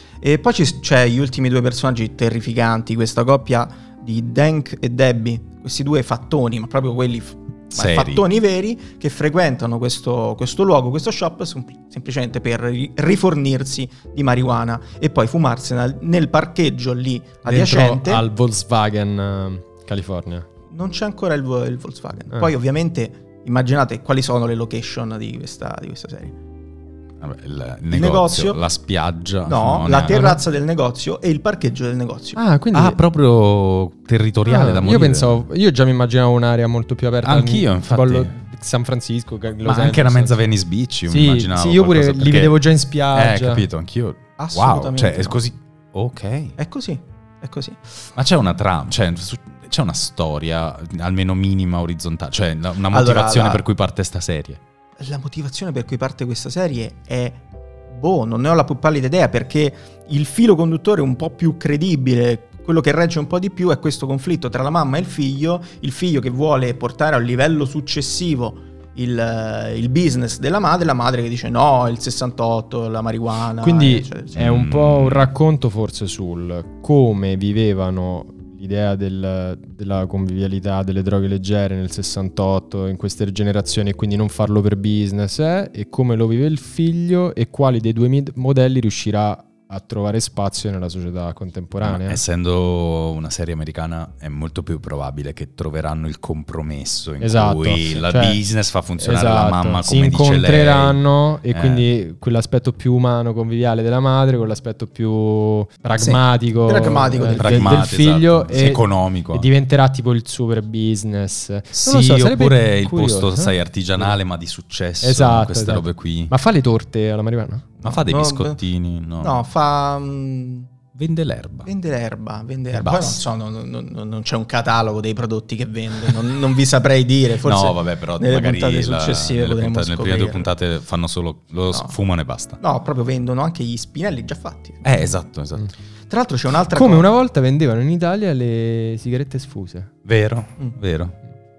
E poi ci- c'è gli ultimi due personaggi terrificanti, questa coppia di Dank e Debbie, questi due fattoni, ma proprio quelli f- ma Seri. fattoni veri che frequentano questo, questo luogo, questo shop, sem- semplicemente per ri- rifornirsi di marijuana e poi fumarsene nel parcheggio lì Dentro adiacente. al Volkswagen eh, California. Non c'è ancora il, vo- il Volkswagen. Eh. Poi ovviamente immaginate quali sono le location di questa, di questa serie. Vabbè, il, negozio, negozio. la spiaggia. No, la neanche. terrazza del negozio e il parcheggio del negozio. Ah, quindi... Ah, proprio territoriale Ah, da morire. io pensavo, io già mi immaginavo un'area molto più aperta. Anch'io, tipo infatti. allo- San Francisco, Los Ma Angeles. anche la mezza Venice Beach, io Sì, mi immaginavo. sì, io pure qualcosa, li perché- vedevo già in spiaggia. Eh, capito, anch'io. Wow, Assolutamente cioè, è no. così. Ok. È così, è così. Ma c'è una trama, cioè, su- c'è una storia almeno minima orizzontale, cioè la- una Allora, motivazione la- per cui parte sta serie. La motivazione per cui parte questa serie è Boh, non ne ho la più pallida idea perché il filo conduttore un po' più credibile, quello che regge un po' di più è questo conflitto tra la mamma e il figlio, il figlio che vuole portare a un livello successivo il, eh, il business della madre, la madre che dice no, il 68, la marijuana. Quindi eccetera, eccetera. è un po' Mm. un racconto forse sul come vivevano l'idea del- della convivialità delle droghe leggere nel 68 in queste generazioni e quindi non farlo per business eh, e come lo vive il figlio e quali dei due mid- modelli riuscirà a trovare spazio nella società contemporanea. Ah, Essendo una serie americana è molto più probabile che troveranno il compromesso in Esatto, cui la cioè- business fa funzionare la Esatto, mamma come si dice lei. incontreranno e Eh. quindi quell'aspetto più umano, conviviale della madre, con l'aspetto più pragmatico, pragmatico eh, del- de- Pragmatico, del figlio esatto. e, economico. e diventerà tipo il super business. Non Sì, lo so, sarebbe oppure il curioso, posto, eh? sai, artigianale, ma di successo. Esatto, queste esatto. robe qui. Ma, Ma fa le torte alla marijuana? fa dei No, biscottini? eh, No. No, fa... mm, Vende l'erba. Vende l'erba, vende E l'erba. Poi non basta. so, non, non- non- non c'è un catalogo dei prodotti che vende, non, non vi saprei dire. Forse no, vabbè, però nelle magari puntate la- successive nelle, potremmo puntate- nelle prime due scoprirlo. puntate fanno solo lo No. fumano e basta. No, proprio vendono anche gli spinelli già fatti. Eh, esatto, esatto. Tra l'altro c'è un'altra Come cosa. una volta vendevano in Italia le sigarette sfuse. Vero, Mm. vero.